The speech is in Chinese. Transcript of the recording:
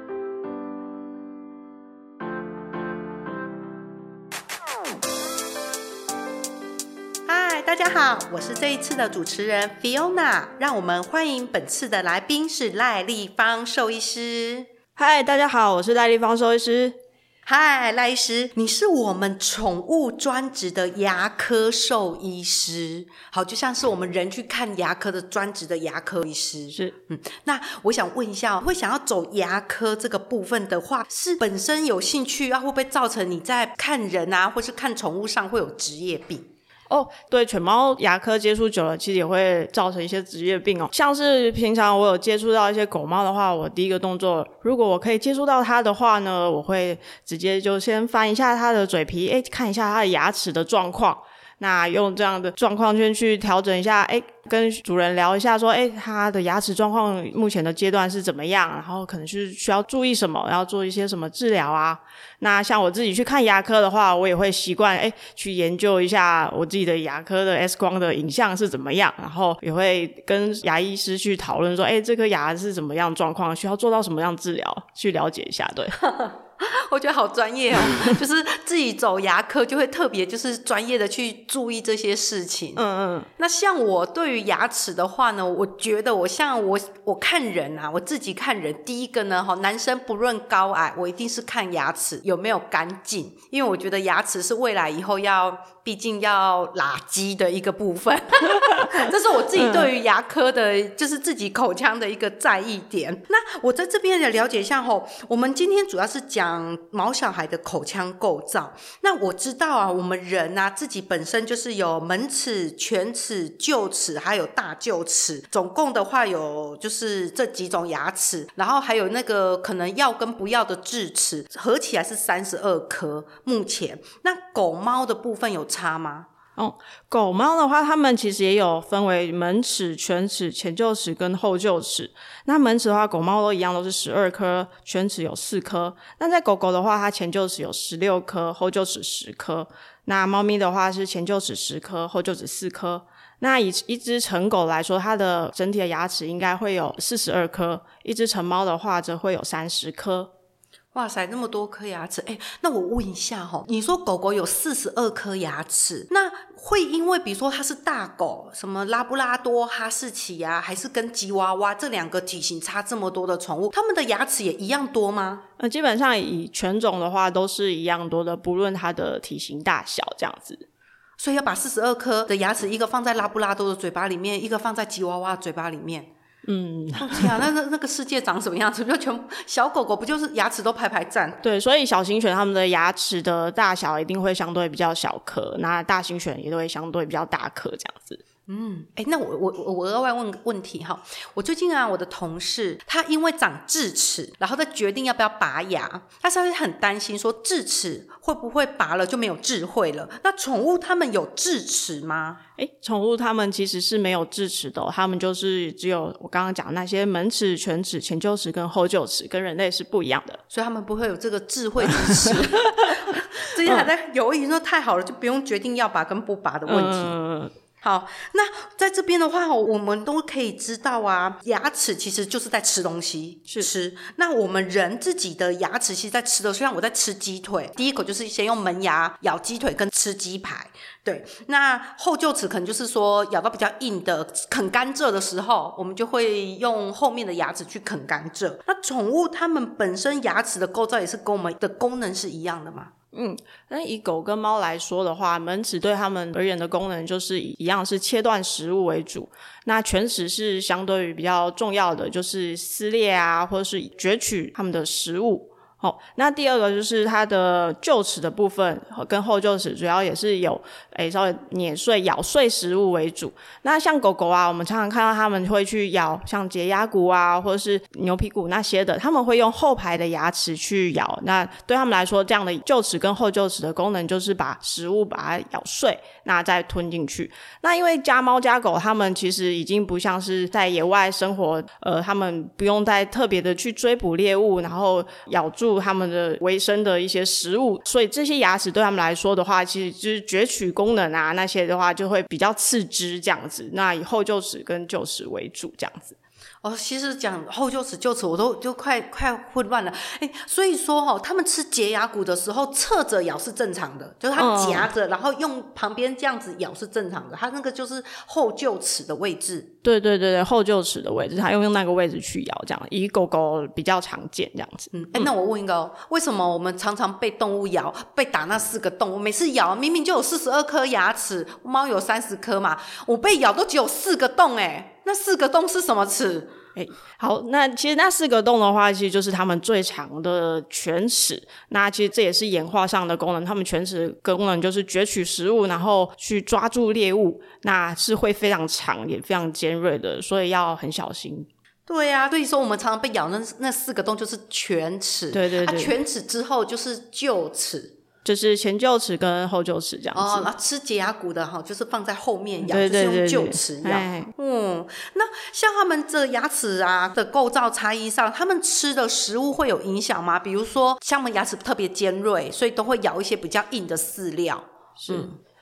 嗨，大家好，我是这一次的主持人 Fiona，让我们欢迎本次的来宾是赖立方兽医师。嗨，大家好，我是赖立方兽医师。嗨，赖医师，你是我们宠物专职的牙科兽医师，好，就像是我们人去看牙科的专职的牙科医师。是，嗯，那我想问一下，会想要走牙科这个部分的话，是本身有兴趣，啊，会不会造成你在看人啊，或是看宠物上会有职业病？哦，对，犬猫牙科接触久了，其实也会造成一些职业病哦。像是平常我有接触到一些狗猫的话，我第一个动作，如果我可以接触到它的话呢，我会直接就先翻一下它的嘴皮，诶，看一下它的牙齿的状况。那用这样的状况先去调整一下，诶，跟主人聊一下，说，诶，他的牙齿状况目前的阶段是怎么样？然后可能是需要注意什么，要做一些什么治疗啊？那像我自己去看牙科的话，我也会习惯，诶，去研究一下我自己的牙科的 X 光的影像是怎么样，然后也会跟牙医师去讨论说，诶，这颗牙是怎么样状况，需要做到什么样治疗，去了解一下，对。我觉得好专业哦，就是自己走牙科就会特别就是专业的去注意这些事情。嗯嗯。那像我对于牙齿的话呢，我觉得我像我我看人啊，我自己看人，第一个呢，哈，男生不论高矮，我一定是看牙齿有没有干净，因为我觉得牙齿是未来以后要。毕竟要垃圾的一个部分，这是我自己对于牙科的，就是自己口腔的一个在意点。那我在这边也了解一下吼，我们今天主要是讲毛小孩的口腔构造。那我知道啊，我们人啊自己本身就是有门齿、犬齿、臼齿，还有大臼齿，总共的话有就是这几种牙齿，然后还有那个可能要跟不要的智齿，合起来是三十二颗。目前那狗猫的部分有。差吗？哦，狗猫的话，它们其实也有分为门齿、犬齿、前臼齿跟后臼齿。那门齿的话，狗猫都一样，都是十二颗，犬齿有四颗。那在狗狗的话，它前臼齿有十六颗，后臼齿十颗。那猫咪的话是前臼齿十颗，后臼齿四颗。那以一只成狗来说，它的整体的牙齿应该会有四十二颗；一只成猫的话，则会有三十颗。哇塞，那么多颗牙齿！哎，那我问一下哈，你说狗狗有四十二颗牙齿，那会因为比如说它是大狗，什么拉布拉多、哈士奇啊，还是跟吉娃娃这两个体型差这么多的宠物，它们的牙齿也一样多吗？呃，基本上以犬种的话都是一样多的，不论它的体型大小这样子。所以要把四十二颗的牙齿，一个放在拉布拉多的嘴巴里面，一个放在吉娃娃的嘴巴里面。嗯，天啊，那那那个世界长什么样子？就全小狗狗不就是牙齿都排排站？对，所以小型犬它们的牙齿的大小一定会相对比较小颗，那大型犬也都会相对比较大颗这样子。嗯，哎、欸，那我我我额外问个问题哈，我最近啊，我的同事他因为长智齿，然后他决定要不要拔牙，他稍微很担心说智齿会不会拔了就没有智慧了？那宠物他们有智齿吗？哎、欸，宠物他们其实是没有智齿的，他们就是只有我刚刚讲那些门齿、犬齿、前臼齿跟后臼齿，跟人类是不一样的，所以他们不会有这个智慧之齿。最近还在犹豫说太好了，就不用决定要拔跟不拔的问题。嗯好，那在这边的话，我们都可以知道啊，牙齿其实就是在吃东西，是吃。那我们人自己的牙齿其实在吃的，就像我在吃鸡腿，第一口就是先用门牙咬鸡腿跟吃鸡排，对。那后臼齿可能就是说咬到比较硬的啃甘蔗的时候，我们就会用后面的牙齿去啃甘蔗。那宠物它们本身牙齿的构造也是跟我们的功能是一样的吗？嗯，那以狗跟猫来说的话，门齿对它们而言的功能就是一样，是切断食物为主。那犬齿是相对于比较重要的，就是撕裂啊，或者是攫取它们的食物。好、哦，那第二个就是它的臼齿的部分，跟后臼齿主要也是有，诶，稍微碾碎、咬碎食物为主。那像狗狗啊，我们常常看到它们会去咬像洁牙骨啊，或者是牛皮骨那些的，他们会用后排的牙齿去咬。那对他们来说，这样的臼齿跟后臼齿的功能就是把食物把它咬碎，那再吞进去。那因为家猫家狗，它们其实已经不像是在野外生活，呃，他们不用再特别的去追捕猎物，然后咬住。他们的维生的一些食物，所以这些牙齿对他们来说的话，其实就是攫取功能啊那些的话，就会比较次之这样子。那以后就只跟臼齿为主这样子。哦，其实讲后臼齿、臼齿，我都就快快混乱了。哎，所以说哈、哦，他们吃洁牙骨的时候，侧着咬是正常的，就是它夹着，嗯、然后用旁边这样子咬是正常的。它那个就是后臼齿的位置。对对对对，后臼齿的位置，它用用那个位置去咬，这样以狗狗比较常见这样子。嗯，哎，那我问一个、哦，为什么我们常常被动物咬，被打那四个洞？我每次咬明明就有四十二颗牙齿，猫有三十颗嘛，我被咬都只有四个洞，哎。那四个洞是什么齿？哎，好，那其实那四个洞的话，其实就是它们最长的犬齿。那其实这也是演化上的功能，它们犬齿功能就是攫取食物，然后去抓住猎物，那是会非常长也非常尖锐的，所以要很小心。对呀、啊，所以说我们常常被咬那那四个洞就是犬齿，对对对，啊、犬齿之后就是臼齿。就是前臼齿跟后臼齿这样子。哦，那吃洁牙骨的哈，就是放在后面咬，对对对对，就是用臼齿咬。嗯，那像他们这牙齿啊的构造差异上，他们吃的食物会有影响吗？比如说，像我们牙齿特别尖锐，所以都会咬一些比较硬的饲料。是，